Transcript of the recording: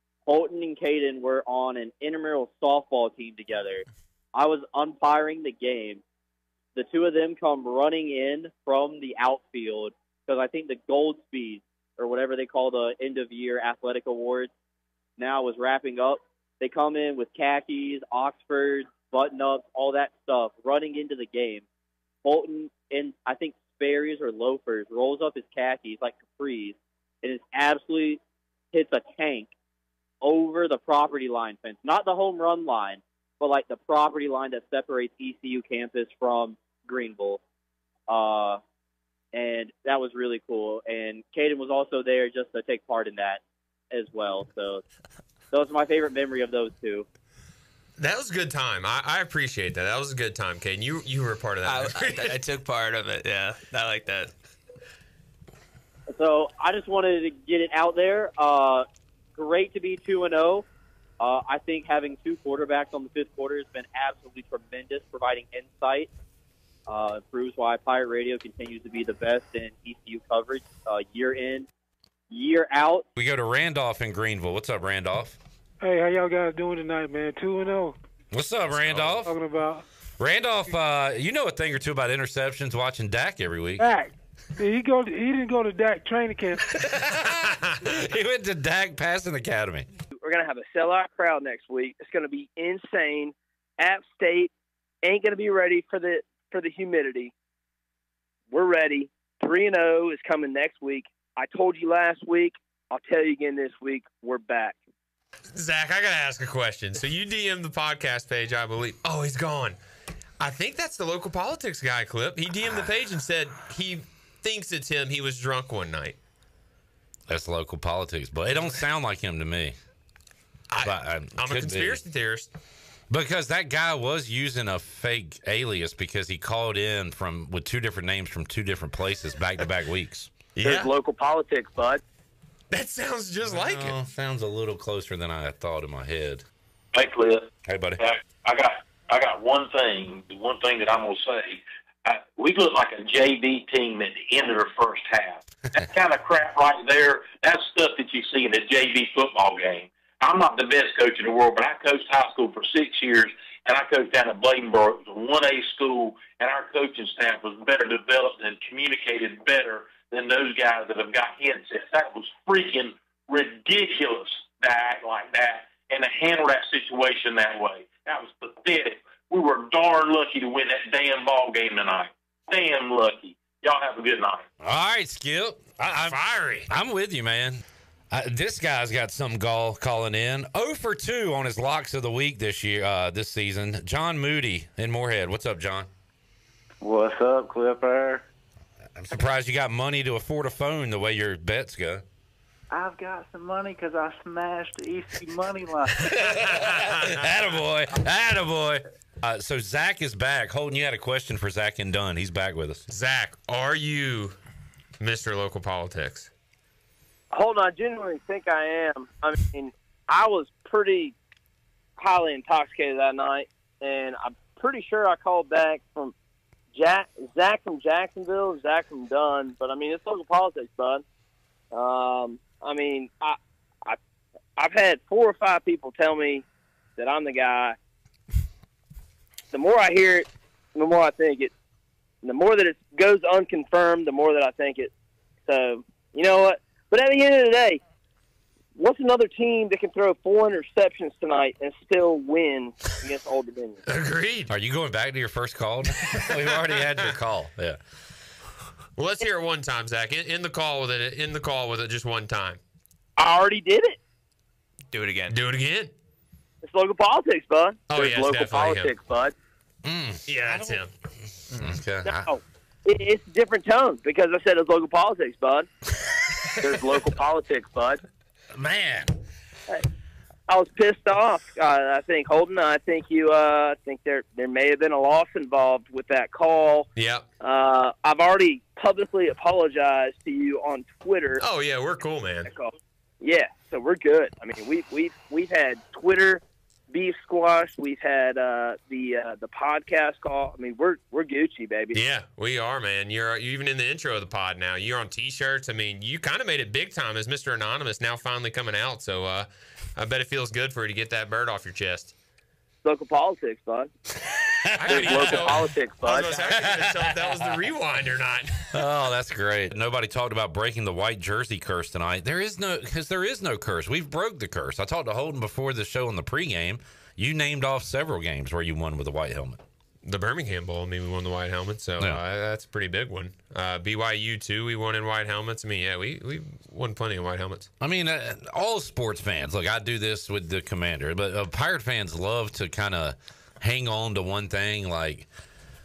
Holton and Caden were on an intramural softball team together. I was umpiring the game. The two of them come running in from the outfield because I think the Gold Speed or whatever they call the end of year athletic awards now was wrapping up. They come in with khakis, Oxfords, button ups, all that stuff, running into the game. Holton in I think Sperry's or loafers rolls up his khakis like capris and is absolutely hits a tank over the property line fence, not the home run line, but like the property line that separates ECU campus from Greenville. Uh, and that was really cool. And Caden was also there just to take part in that as well. So that was my favorite memory of those two. That was a good time. I, I appreciate that. That was a good time, Kane. You you were a part of that. I, I took part of it. Yeah, I like that. So I just wanted to get it out there. Uh, great to be two and zero. Uh, I think having two quarterbacks on the fifth quarter has been absolutely tremendous, providing insight. Uh, proves why Pirate Radio continues to be the best in ECU coverage uh, year in, year out. We go to Randolph in Greenville. What's up, Randolph? Hey, how y'all guys doing tonight, man? Two and zero. What's up, Randolph? Talking about Randolph, uh, you know a thing or two about interceptions watching Dak every week. Dak. Did he go? He didn't go to Dak training camp. he went to Dak Passing Academy. We're gonna have a sellout crowd next week. It's gonna be insane. App State ain't gonna be ready for the for the humidity. We're ready. Three and zero is coming next week. I told you last week. I'll tell you again this week. We're back. Zach, I gotta ask a question. So you DM the podcast page, I believe. Oh, he's gone. I think that's the local politics guy clip. He DM'd the page and said he thinks it's him. He was drunk one night. That's local politics, but it don't sound like him to me. I, But, um, I'm a could be. conspiracy theorist. Because that guy was using a fake alias because he called in from with two different names from two different places back to back weeks. There's local politics, bud. That sounds just like it. Sounds a little closer than I thought in my head. Hey, Cliff. Hey, buddy. I, I got I got one thing. The one thing that I'm gonna say. I, we look like a JV team at the end of the first half. That kind of crap right there. That's stuff that you see in a JV football game. I'm not the best coach in the world, but I coached high school for six years, and I coached down at Bladenboro. It was a one A school, and our coaching staff was better developed and communicated better than those guys that have got headsets. That was freaking ridiculous to act like that and to handle that situation that way. That was pathetic. We were darn lucky to win that damn ball game tonight. Damn lucky. Y'all have a good night. All right, Skip. I, I'm fiery. I'm with you, man. Uh, this guy's got some gall calling in. 0 for 2 on his locks of the week this year, uh, this season. John Moody in Morehead. What's up, John? What's up, Clipper? I'm surprised you got money to afford a phone the way your bets go. I've got some money because I smashed the EC money line. Attaboy. Attaboy. Uh, so Zach is back. Holton, you had a question for Zach and Dunn. He's back with us. Zach, are you Mr. Local Politics? Hold on, I genuinely think I am. I mean, I was pretty highly intoxicated that night, and I'm pretty sure I called back from Jack, Zach from Jacksonville, Zach from Dunn. But I mean, it's local politics, bud. Um, I mean, I, I, I've had four or five people tell me that I'm the guy. The more I hear it, the more I think it. The more that it goes unconfirmed, the more that I think it. So you know what? But at the end of the day, what's another team that can throw four interceptions tonight and still win against Old Dominion? Agreed. Are you going back to your first call? We've already had your call. Yeah. Well, let's hear it one time, Zach. In, in the call with it. In the call with it, just one time. I already did it. Do it again. Do it again. It's local politics, bud. Oh, There's yeah, it's local definitely him. politics, bud. Mm. Yeah, that's him. Okay. No, it, it's a different tone because I said it's local politics, bud. There's local politics, bud. Man, I was pissed off. Uh, I think Holton. I think you. Uh, I think there there may have been a loss involved with that call. Yeah. Uh, I've already publicly apologized to you on Twitter. Oh yeah, we're cool, man. Yeah, so we're good. I mean, we've we've we've had Twitter beef squash. We've had uh, the uh, the podcast call. I mean, we're we're Gucci, baby. Yeah, we are, man. You're, you're even in the intro of the pod now. You're on T-shirts. I mean, you kind of made it big time as Mr. Anonymous now finally coming out. So uh, I bet it feels good for you to get that bird off your chest. Local politics, bud. There's local politics, I bud. was I couldn't tell that was the rewind or not. Oh, that's great. Nobody talked about breaking the white jersey curse tonight. There is no because there is no curse. We've broke the curse. I talked to Holton before the show in the pregame. You named off several games where you won with a white helmet. The Birmingham Bowl, I mean, we won the white helmet, so Yeah. uh, that's a pretty big one. Uh, BYU too, we won in white helmets. I mean, yeah, we we won plenty of white helmets. I mean, uh, all sports fans. Look, I do this with the Commander, but uh, Pirate fans love to kind of hang on to one thing. Like